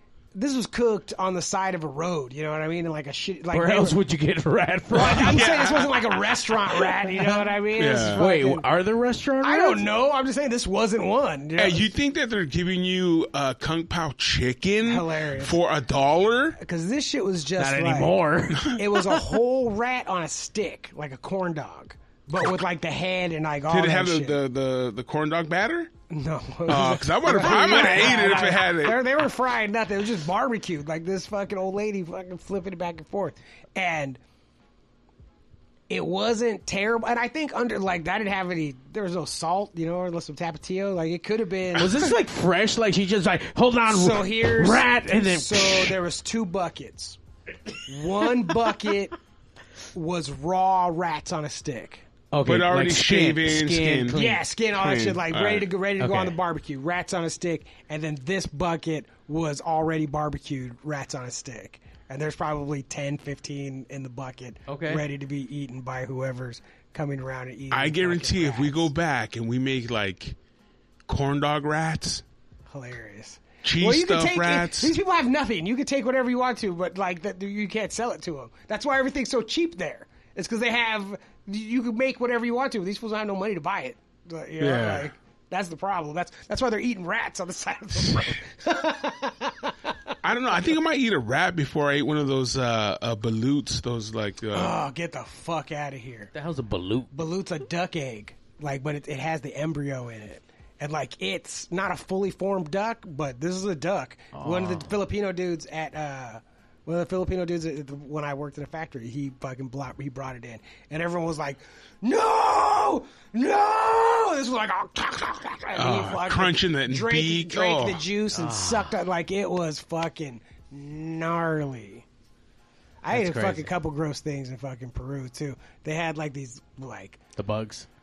this was cooked on the side of a road. You know what I mean? And like a shit. Like Where they else were- would you get rat from? I'm saying this wasn't like a restaurant rat. You know what I mean? This Yeah. is Wait, fucking- are there restaurants? I don't know. I'm just saying this wasn't one. You know? Hey, you think that they're giving you uh, kung pao chicken Hilarious. for a dollar? Because this shit was just Not like- anymore. It was a whole rat on a stick, like a corn dog, but with like the head and like all Did it that have the, shit. Mm-hmm. the, the, the corn dog batter? no, Oh, because I would have I might have ate it if it had They, it. they were fried nothing. It was just barbecued. Like this fucking old lady fucking flipping it back and forth. And it wasn't terrible. And I think under like I didn't have any. There was no salt, you know, or some tapatio. Like it could have been. Was this like fresh? Like she just like hold on, so here's rat, and then so there was two buckets. One bucket was raw rats on a stick. okay, But already like skin, shaven, skin. clean. Yeah, skin, all that Clean. shit, like All ready right. to go, ready to go Okay. on the barbecue. Rats on a stick, and then this bucket was already barbecued. Rats on a stick, and there's probably 10, 15 in the bucket, Okay. ready to be eaten by whoever's coming around and eating. I fucking guarantee if we rats. go back and we make like corn dog rats, hilarious. cheese Well, you can stuffed take rats. these people have nothing. You can take whatever you want to, but like that, you can't sell it to them. That's why everything's so cheap there. It's because they have you can make whatever you want to. These fools don't have no money to buy it. But, you know, Yeah. like, that's the problem. That's that's why they're eating rats on the side of the road. I don't know. I think I might eat a rat before I eat one of those uh, uh balutes. Those like uh, oh, get the fuck out of here. That was a balut. Balut's a duck egg, like, but it, it has the embryo in it. And like it's not a fully formed duck, but this is a duck. One of the Filipino dudes at uh, one of the Filipino dudes at the, when I worked in a factory, he fucking brought he brought it in, and everyone was like, "No, no!" This was like, oh, Oh, crunching that drank, beak. drank Oh. the juice and sucked it like it was fucking gnarly. I ate a That's crazy. fucking couple gross things in fucking Peru too. They had like these like The bugs,